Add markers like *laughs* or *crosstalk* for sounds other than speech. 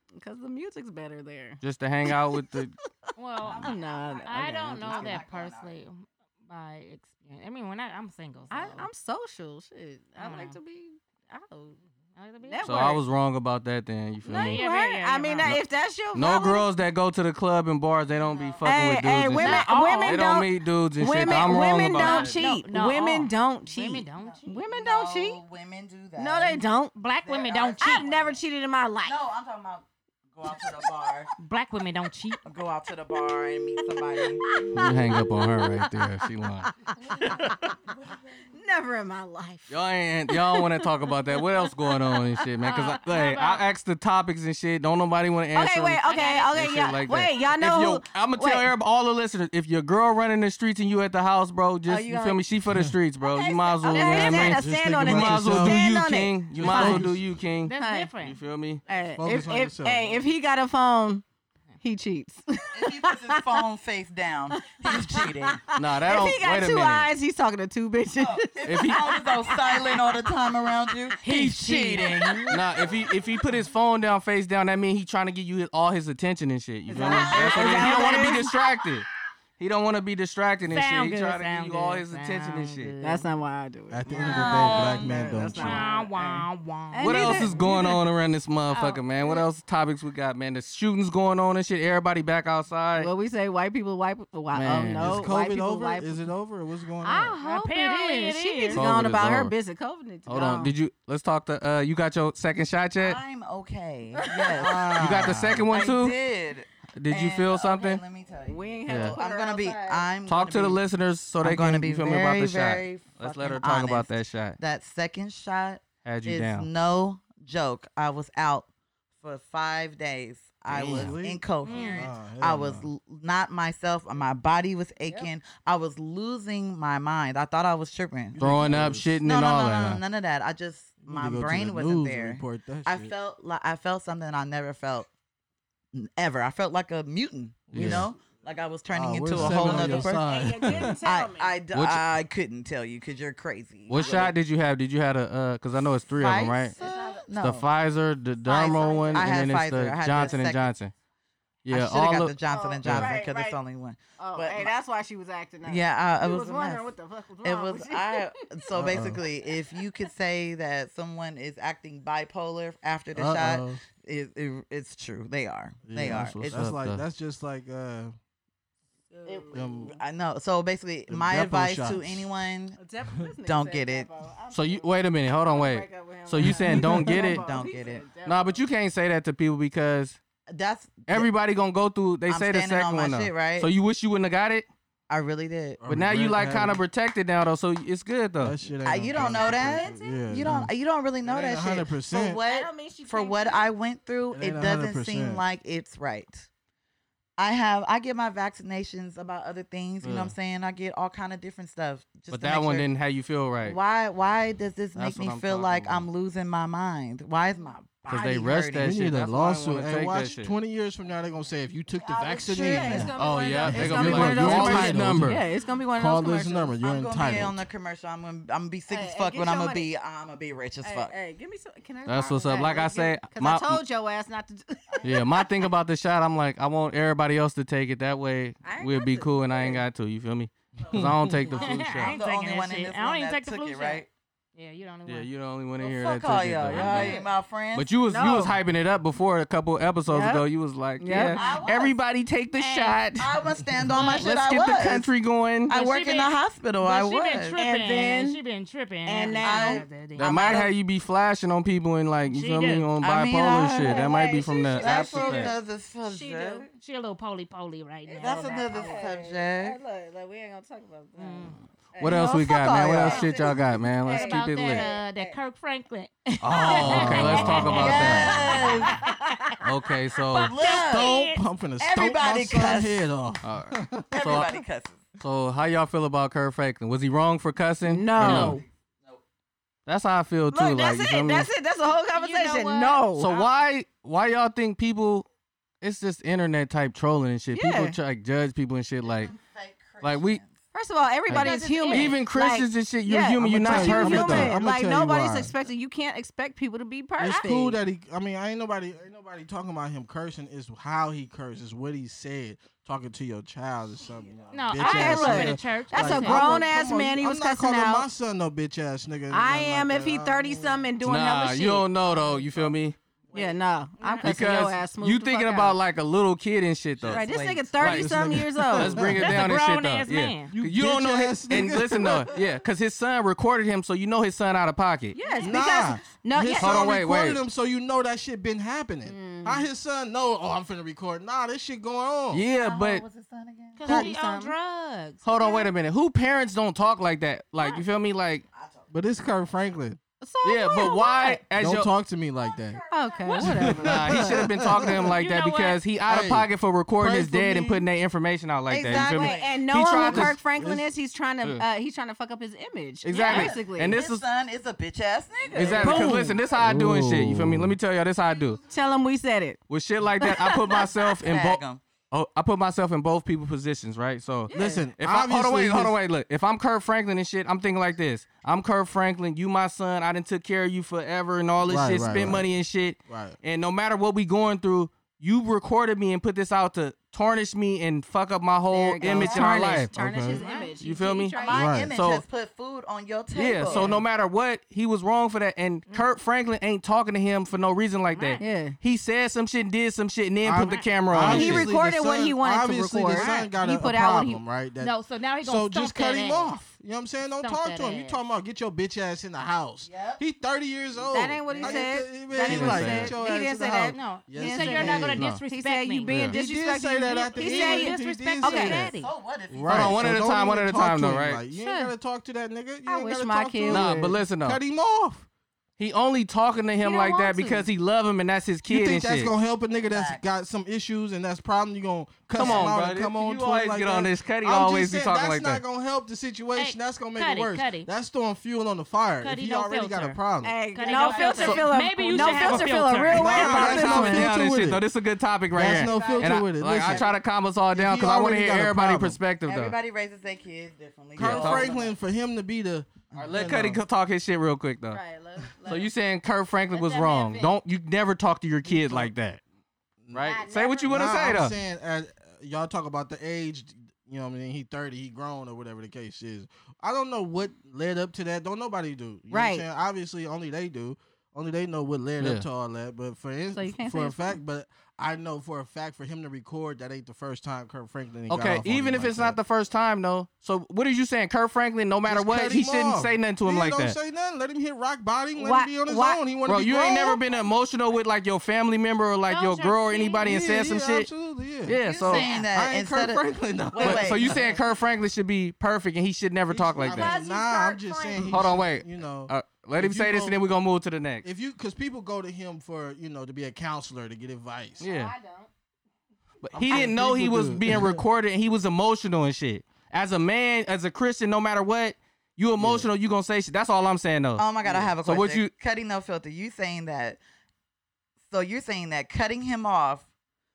because the music's better there. Just to hang out with the? *laughs* Well, I'm not. I okay, don't I'm just know kidding. that personally by experience. I mean, when I, I'm single, so I, I'm social. Shit, I, I don't like know. to be out. I like to be *laughs* that so I worked. was wrong about that. Then you feel No, Yeah, you me? yeah, weren't. yeah, I you're mean, right. if that's your No valid- girls that go to the club and bars, they don't be fucking Hey, with dudes. hey, and women, shit. Not all. women They don't, don't meet dudes and shit. women, I'm wrong women about don't that. No, cheat. no, women all. don't cheat. Women don't cheat. Women don't No, cheat. Oh, Women do that. Oh, No, they don't. Black There women are don't cheat. cheat. I've never cheated in my life. No, I'm talking about go out to the bar, Black women don't cheat. go out to the bar and meet somebody. You hang up on her right there. She lying. Never in my life. Y'all ain't y'all want to talk about that. What else going on and shit, man? Cause I, Uh, how like, about- I asked the topics and shit. Don't nobody want to answer. Okay, wait, them okay, got and okay, shit yeah. like that. wait, y'all If know your- who I'ma tell wait. every- all the listeners, if your girl running the streets and you at the house, bro, just Oh, you you, gonna- feel me? *laughs* She for the streets, bro. Okay, you might as well, okay, you know what I stand, mean? up, Just stand think on You it. about might as well do Stand you, on it. king. You might as well Focus. do you, king. That's Hey. You different. feel me? Hey, Focus if, on if, yourself. hey, if he got a phone, he cheats. *laughs* If he puts his phone face down, he's cheating. Nah, that if don't. he got Oh, wait a two minute. Oh. eyes, he's talking to two bitches. If he Phone go silent all the time around you. He's cheating. *laughs* nah, if he if he put his phone down, face down, that mean he trying to get you his, all his attention and shit. You feel me? that- That's what is it is. that He don't what want it to be is? distracted. He don't want to be distracted and Sound shit. He good, trying to give sound you all good, his attention and sound shit. good. *laughs* That's not why I do it. *laughs* At the end of the day, black men No, don't that's cheat. not- Wah, wah, wah. And What neither- else is going on around this motherfucker, Oh. man? What else topics we got, man? The shootings going on and shit. Everybody back outside. Well, we say white people white people. White, Man. oh no, Is white COVID people over? white Is it over? Or what's going I on? hope Apparently it is. it She needs is. to go on COVID is about her over. business. COVID needs to Hold go on. Did you? Let's talk to. Uh, you got your second shot yet? I'm okay. Yes. You got the second one I too. did. Did you And, feel okay, something? let me tell you. We ain't Yeah. have to put I'm her gonna be. outside. I'm Talk to gonna the be- listeners so I'm they gonna can be you feel me about very, the shot. very Let's let fucking her talk about honest. that shot. That second shot Had you is down. no joke. I was out for five days. I was Damn. incoherent. Ah, hell I was no. l- not myself. My body was aching. I was losing my mind. I thought I was tripping. Throwing up, shitting, no, and no, all no, that. no, huh? no, none of that. I just You need my to go to brain the wasn't news and there. Report that I shit. felt like I felt something I never felt n- ever. I felt like a mutant. Yeah. You know, like I was turning Oh, we're into a seven whole on other your person. side. And you didn't *laughs* tell I, me. I, d- What you- I couldn't tell you because you're crazy. What shot did you have? Did you had a? Uh, Cause I know it's three of them, right? No. The Pfizer, the dermal one, I had and then it's Pfizer. I the had the Johnson and second. Johnson. I Yeah, should have all got of the Johnson and Yeah. Johnson Right, because Oh, right. it's only one. oh, but hey, my- that's why she was acting up. Yeah, I, it She was, was a wondering mess. what the fuck was it wrong. was with you. I. *laughs* So Uh-oh. basically, if you could say that someone is acting bipolar after the shot, Uh-oh. it, it, it's true. They are. They Yeah, are. that's what's It's- That's up, though. like that's just like uh, them I know. So basically, Them my Depo advice to shots. anyone: Dep- this nigga Don't said get it. Depo. I'm So you so- wait a minute. Hold on, I'll wait. break up with him. So you saying don't get it? Depo. Don't He get said Depo. Nah, but you can't say that to people because that's everybody gonna go through. They I'm say the standing second on my one, though. shit, right? So you wish you wouldn't have got it, I really did. I but now you regret like kind having- of protected now, though. So it's good though. That shit. Uh, ain't you no don't know that. 100%. Yeah, You don't. You don't really know It ain't that shit. 100%. For That what? don't mean she For thinks what you- I went through, It it, ain't doesn't 100%. seem like it's right. I have. I get my vaccinations about other things. You know what I'm Yeah. saying? I get all kind of different stuff. Just but to that make one sure- didn't how you feel right. Why? Why does this That's make what me I'm feel talking like about. I'm losing my mind? Why is my Because body they rushed that hurting? We shit. need a That's why I wanna lawsuit. take Hey, that watch shit. 20 years from now, they're going to say if you took the Oh, it's vaccination, true. It's gonna be Oh, one of yeah, those- they it's gonna be one like, of those you commercials. entitled. number. Yeah, it's gonna be one of call those this commercials. number. You're I'm gonna be on entitled. the commercial. I'm gonna. I'm gonna be sick Hey, as hey, fuck. get But your I'm gonna money. be. I'm gonna be rich as Hey, fuck. hey, give me some. Can I That's what's up. Like I said, because my- I told your ass not to. Do, yeah, my thing about the shot, I'm like, I want everybody else to take it. That way I ain't we'll got be to. cool, and I ain't got to. You feel me? Oh. Because I don't *laughs* take the I flu ain't shot. the taking only that one in shit. this I one don't even that take the took flu it, shot. right? Yeah, you don't Yeah, even. you're the only one in Well, here that fuck took all it. y'all. though. Y'all Yeah. ain't my friends. But you was you was No. hyping it up before a couple episodes Yep. ago. You was like, Yep. yeah, I was. everybody take the Hey, *laughs* shot. I would stand on my shit. Let's I get was. the country going. I But work she in the been- hospital. I she was. been tripping. And then- then she been tripping. and after that. That might have you be flashing on people and like you She feel me do. on bipolar I mean, I- shit. That might be Wait, from she- the she- That's Absolutely. aftermath. another She do. subject. She a little poly poly right now. That's About another that. subject. Hey, look, look, we ain't gonna talk about that. Mm. What You else know, we fuck got, all man? What y'all. else shit y'all got, man? What Let's about keep it that, lit. uh, Eh. that Kirk Franklin. *laughs* Oh, okay. Let's talk about that. Yes. Okay, *laughs* so Look, Don't pump in the Everybody cuss. head off. all right. uh, so, everybody cusses. so how y'all feel about Kirk Franklin? Was he wrong for cussing? or No. That's how I feel too. Look, like that's you feel it. me? That's it. That's the whole conversation. what? no. So why why y'all think people? It's just internet type trolling and shit. Yeah. People try, like judge people and shit. Like like we First of all, everybody's it's human. it. Even Christians Like, and shit, you're yeah, human. You're I'ma not tell you you're perfect something. though. human. I'ma Like tell you nobody's why. expecting. You can't expect people to be perfect. It's cool that he. I mean, I ain't nobody. Ain't nobody talking about him cursing. It's how he curses. What he said. Talking to your child or something. No, bitch I ass nigga. ain't living in a church. That's Like, a I'm not- I'm- grown ass come on, man he I'm was not cussing calling out. my son no bitch ass nigga. I nothing am like if that. he I thirty mean, something and doing Nah, hella you shit. don't know though. You feel me? Yeah, no, I'm cussing your ass. Because Smooth you the fuck thinking out. about like a little kid and shit though. right? This nigga Like, thirty this some nigga- years old. Let's bring it That's a down and shit though. grown-ass yeah. man. You, You don't know bitch his ass and nigga. listen though. Yeah, cause his son recorded him, so you know his son out of pocket. Yes, Nah, because no, his yeah, Hold son on, wait, recorded wait. him, so you know that shit been happening. Mm. How his son know? Oh, I'm finna record. Nah, this shit going on. Yeah, but What's his son again? 'cause he 30 on something. drugs. hold on, wait a minute. Who parents don't talk like that? Like you feel me? Like But it's Kurt Franklin. so yeah, what? but why? As Don't your, talk to me like that. Okay, whatever. Nah, he should have been talking to him like You that know because he out Hey, of pocket for recording pray his for dad and me. putting that information out like that. You Wait, feel me? Exactly. and He knowing who tried to- Kirk Franklin this- is, he's trying to uh, he's trying to fuck up his image. Exactly. basically. And this His is- son is a bitch ass nigga. Exactly. Because Boom. listen, this how I do and shit. You feel me? Let me tell y'all, this how I do. tell him we said it. With shit like that, I put myself in Tag both. him. Oh, I put myself in both people positions, right? So Listen, If I, hold on, obviously wait, hold on, this- wait. Look, if I'm Kurt Franklin and shit, I'm thinking like this. I'm Kurt Franklin. You my son. I done took care of you forever and all this Right, shit. right, spent right. money and shit. Right. And no matter what we going through, you recorded me and put this out to tarnish me and fuck up my whole There it goes. image and our tarnish, life. Tarnish Okay. his image. You feel he me? tried- My Right. image So- has put food on your table. Yeah, so no matter what, he was wrong for that. And Mm. Kurt Franklin ain't talking to him for no reason like that. Yeah. He said some shit, did some shit, and then Ob- put the camera on. and He obviously shit. the recorded what son- he wanted to obviously record. the son got He a, put a out what he- problem, right? That- No, so now he gonna so stomp just cut that him ass. off. You know what I'm saying? Don't Stomp talk that to him. You ass. talking about get your bitch ass in the house. He 30 years old. That ain't what he Like, said. That he- he ain't what he like, said. get your He ass didn't in the say house. that. No, Yes, he he said you're not gonna did. No. disrespect He said me. you being He did say disrespectful. that at the He end. said you He did disrespected say your that. daddy. So what if he Right. on, one at a don't time, one even at a talk time to though, him. right? Like, you Sure. ain't gotta talk to that nigga. You I ain't wish gotta my talk to kid him. Nah, would. but listen though. Cut him off. He only talking to him don't like that want to. because he love him and that's his kid You think and that's shit. gonna help a nigga that's Facts. got some issues and that's problem? You gonna cuss Come him on, out bro. and come You on to him always like get that? on this. Cuddy I'm always just be saying, talking like That's that. not gonna help the situation. that's gonna make Cuddy, it worse. Cuddy. That's throwing fuel on the fire. Cuddy, if he no already got a filter. problem. Hey, Cutting no out filter, filter. feel a Maybe you no should have a filter, feel a filter. real way Nah, about that's Let's this not calm it one. filter down and with shit it. though. This is a good topic right That's here. no filter and I, with it. Like, I Listen. try to calm us all down If because you I want to already hear got a everybody's problem. perspective though. Everybody raises their kids differently. Kurt Yeah. Franklin, for him to be the uh, All right, let Cuddy co- talk his shit real quick though. Right, let- So let- you saying Kurt Franklin Let was that man wrong? vent. Don't you never talk to your kid like that, right? I say what never- you want to Nah, say I'm though. saying, as, y'all talk about the age. You know what I mean? He thirty, he grown or whatever the case is. I don't know what led up to that. Don't nobody do. You know what I'm Right. saying? Obviously, only they do. Only they know what led Yeah. up to all that. But for So you instance, can't say for a it's fact, but I know for a fact for him to record that ain't the first time Kurt Franklin. he got Okay, off on even him if like it's not that. the first time though. So what are you saying, Kurt Franklin? No matter Just what, cut he him shouldn't off. say nothing to him yeah, like don't that. Say nothing. Let him hit rock bottom. Let Why- him be on his why- own. He want to Bro, be you ain't grown. never been emotional with like your family member or like Don't your you girl or see? anybody and yeah, said some yeah, shit. Absolutely, yeah. Yeah, so saying that I ain't instead Kurt of- Franklin. though. Wait, but- wait. so you saying Kurt Franklin should be perfect and he should never talk like I that? mean, Nah, I'm Because he's just Kurt saying. he Hold on, should- wait. You know, Uh, let him if you say this and go- then we're gonna move to the next. if you because people go to him for you know to be a counselor to get advice. Yeah, don't. but he didn't know he people was do. being recorded and he was emotional and shit. As a man, as a Christian, no matter what, you emotional, you gonna say shit. That's all I'm saying though. Oh my god, I have a So question. what you- cutting no filter? You saying that? So you're saying that cutting him off